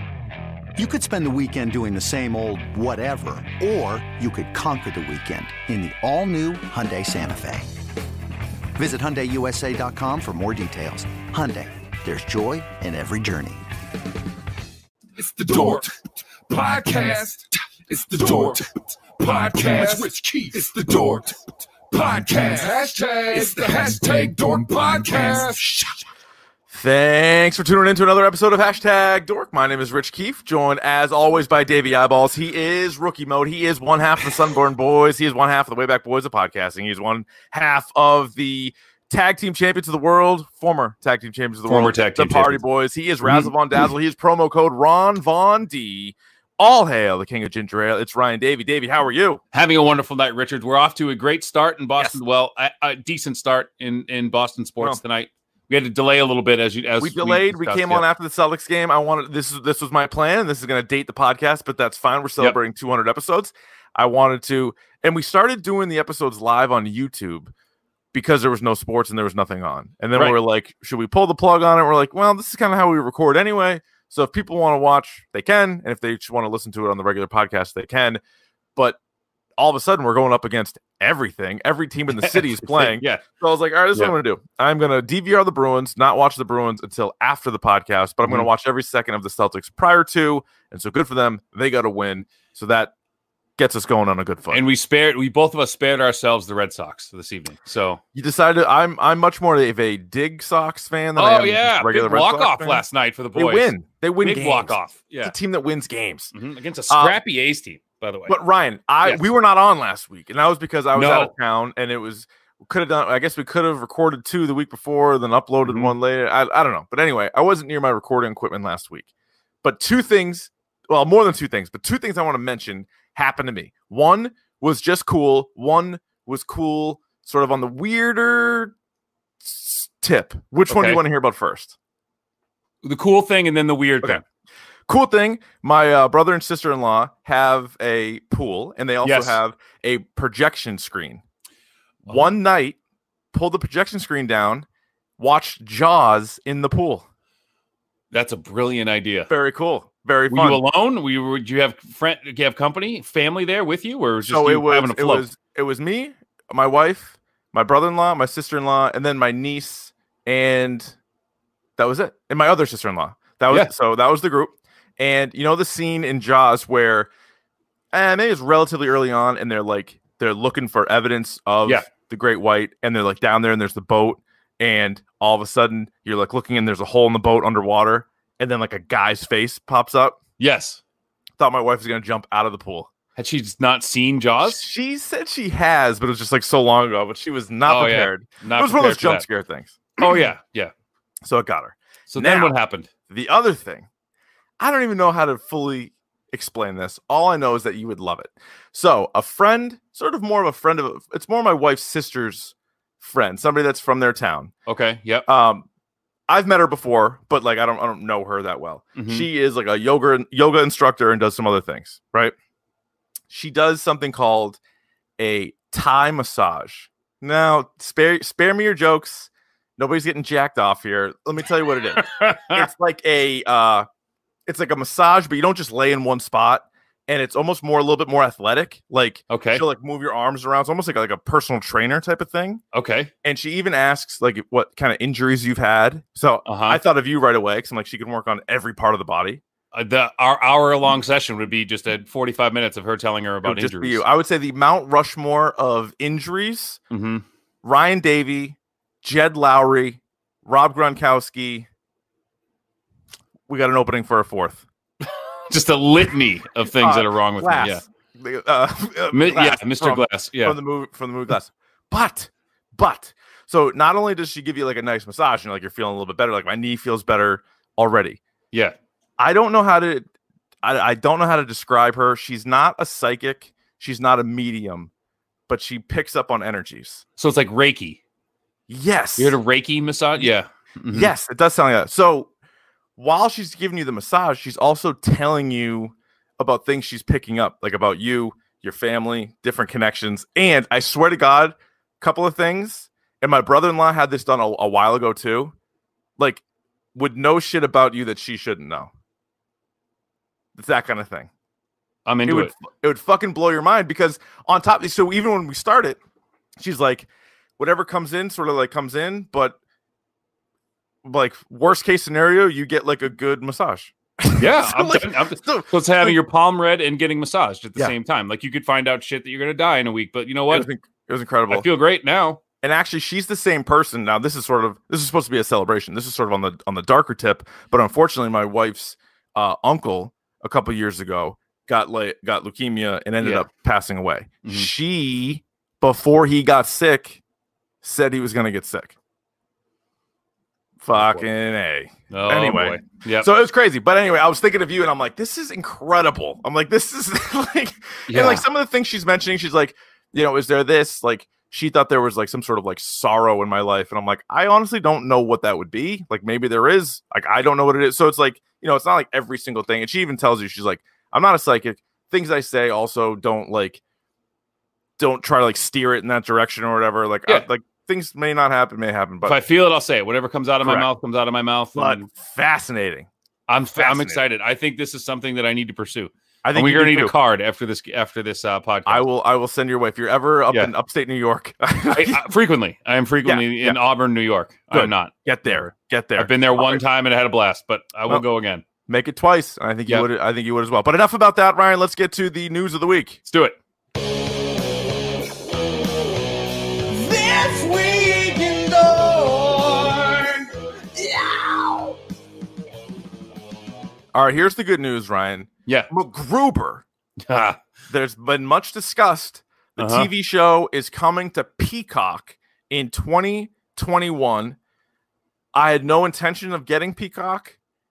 You could spend the weekend doing the same old whatever, or you could conquer the weekend in the all-new Hyundai Santa Fe. Visit HyundaiUSA.com for more details. Hyundai, there's joy in every journey. It's the Dork Podcast. It's the Dork Podcast. Rich Keith. It's the Dork Podcast. Hashtag. It's the hashtag Dork Podcast. Thanks for tuning in to another episode of Hashtag Dork. My name is Rich Keefe, joined as always by Davey Eyeballs. He is rookie mode. He is one half of the Sunborn Boys. He is one half of the Wayback Boys of podcasting. He's one half of the tag team champions of the world, former tag team champions of the Former world, tag team the Party champions. Mm-hmm. Boys. He is Razzle Von Dazzle. He is promo code Ron Von D. All hail the king of ginger ale. It's Ryan Davey. Davey, how are you? having a wonderful night, Richard. We're off to a great start in Boston. Well, a, a decent start in in Boston sports Well. tonight. We had to delay a little bit as you as we delayed. We, discussed, came yeah. on after the Celtics game. I wanted this. is This was my plan. This is going to date the podcast, but that's fine. We're celebrating 200 episodes. I wanted to, and we started doing the episodes live on YouTube because there was no sports and there was nothing on. And then we Right. were like, should we pull the plug on it? We're like, well, this is kind of how we record anyway. So if people want to watch, they can, and if they just want to listen to it on the regular podcast, they can. But all of a sudden, we're going up against everything. Every team in the city is playing. Yeah, So I was like, all right, this is what I'm gonna do. I'm gonna DVR the Bruins, not watch the Bruins until after the podcast, but I'm gonna Mhm. watch every second of the Celtics prior to, and so good for them. They got to win, so that gets us going on a good foot. and we spared. We both of us spared ourselves the Red Sox this evening. So you decided I'm I'm much more of a dig Sox fan than I am oh just yeah, regular big Red Sox walk off fan. last night for the They boys. win. They win. big games. walk off. It's Yeah, a team that wins games. Mhm. against a scrappy A's team, by the way. But Ryan, I Yes. we were not on last week, and that was because I was out No. of town, and it was could have done. I guess we could have recorded two the week before, then uploaded Mhm. one later. I, I don't know, but anyway, I wasn't near my recording equipment last week. But two things, well, more than two things, but two things I want to mention happened to me. One was just cool. One was cool, sort of on the weirder s- tip. Which one do you Okay. want to hear about first? the cool thing, and then the weird Okay. thing. cool thing my uh, brother and sister-in-law have a pool and they also Yes. have a projection screen Oh. one night pulled the projection screen down watched jaws in the pool That's a brilliant idea. very cool very Were fun you alone? Were you, were- did you have friend? Did you have company, family there with you, or was just so you it was, having a it float? was it was me my wife my brother-in-law my sister-in-law and then my niece and that was it and my other sister-in-law that was Yeah. so that was the group and you know the scene in jaws where and maybe it's relatively early on and they're like they're looking for evidence of Yeah. the great white and they're like down there and there's the boat and all of a sudden you're like looking and there's a hole in the boat underwater and then like a guy's face pops up yes. thought my wife was going to jump out of the pool Had she just not seen Jaws? she said she has, but it was just like so long ago, but she was not Oh, yeah. prepared. Not it was one of those jump prepared for scare things. that. Oh yeah, yeah. So it got her. So then Now- what happened? The other thing, I don't even know how to fully explain this. All I know is that you would love it. So a friend, sort of more of a friend of it's more my wife's sister's friend, somebody that's from their town. Okay. Yep. Um I've met her before, but like I don't I don't know her that well. Mhm. She is like a yoga yoga instructor and does some other things, right? She does something called a Thai massage. Now, spare spare me your jokes. Nobody's getting jacked off here. Let me tell you what it is. it's like a uh it's like a massage, but you don't just lay in one spot and it's almost more a little bit more athletic. Like okay. she'll like move your arms around. It's almost like a, like a personal trainer type of thing. Okay. And she even asks like what kind of injuries you've had. So Uh-huh. I thought of you right away because I'm like she can work on every part of the body. Uh, the our hour long session would be just at 45 minutes of her telling her It would about just be injuries. you. I would say the Mount Rushmore of injuries: Mhm. Ryan Davey, Jed Lowry, Rob Gronkowski. We got an opening for a fourth. Just a litany of things Uh, that are wrong with me. Yeah. Glass. The, uh, Mi- Glass yeah, Mr. from- Glass. Yeah. from the movie from the movie Glass. But but So not only does she give you like a nice massage and like you're feeling a little bit better, like my knee feels better already. Yeah. I don't know how to I, I don't know how to describe her. She's not a psychic, she's not a medium, but she picks up on energies. So it's like Reiki. Yes. You heard of Reiki massage? Yeah. Mhm. Yes, it does sound like that. So while she's giving you the massage, she's also telling you about things she's picking up, like about you, your family, different connections. And I swear to God, a couple of things. And my brother in law had this done a, a while ago too. Like, would know shit about you that she shouldn't know. It's that kind of thing I'm into it would it. it would fucking blow your mind because on top so even when we started she's like whatever comes in sort of like comes in but like worst case scenario you get like a good massage Yeah. So, I'm like- done- I'm- so so it's having your palm read and getting massaged at the Yeah. same time. Like you could find out shit that you're gonna die in a week, but you know it, was, what? inc- it was incredible I feel great now. and actually she's the same person now this is sort of this is supposed to be a celebration this is sort of on the on the darker tip but unfortunately my wife's uh, uncle a couple years ago got like got leukemia and ended Yeah. up passing away Mhm. she before he got sick said he was going to get sick fucking a Oh, Anyway. yeah. so it was crazy but anyway i was thinking of you and i'm like this is incredible i'm like this is like yeah. and like some of the things she's mentioning, she's like, you know, is there this? Like, she thought there was like some sort of like sorrow in my life. And I'm like, I honestly don't know what that would be. Like, maybe there is. Like, I don't know what it is. So it's like, you know, it's not like every single thing. And she even tells you, she's like, I'm not a psychic. Things I say also don't like, don't try to like steer it in that direction or whatever. Like, Yeah. I, like things may not happen, may happen, if I but, feel it, I'll say it. Whatever comes out of my Correct. mouth comes out of my mouth. but and fascinating. I'm f- I'm fascinating. excited. I think this is something that I need to pursue. I And think we're you gonna do need a too. card after this after this uh, podcast. I will. I will send your way if you're ever up Yeah. in upstate New York. I- I- frequently, I am frequently yeah. in Auburn, New York. Good. I'm not. get there. Get there. I've been there All one right. time and I had a blast, but I will Well, go again. make it twice. I think Yeah. you would. I think you would as well. But enough about that, Ryan. Let's get to the news of the week. Let's do it. This week indoor. Yeah. All right, here's the good news, Ryan. Yeah. MacGruber. Ah, There's been much discussed. The Uh-huh. TV show is coming to Peacock in 2021. I had no intention of getting Peacock.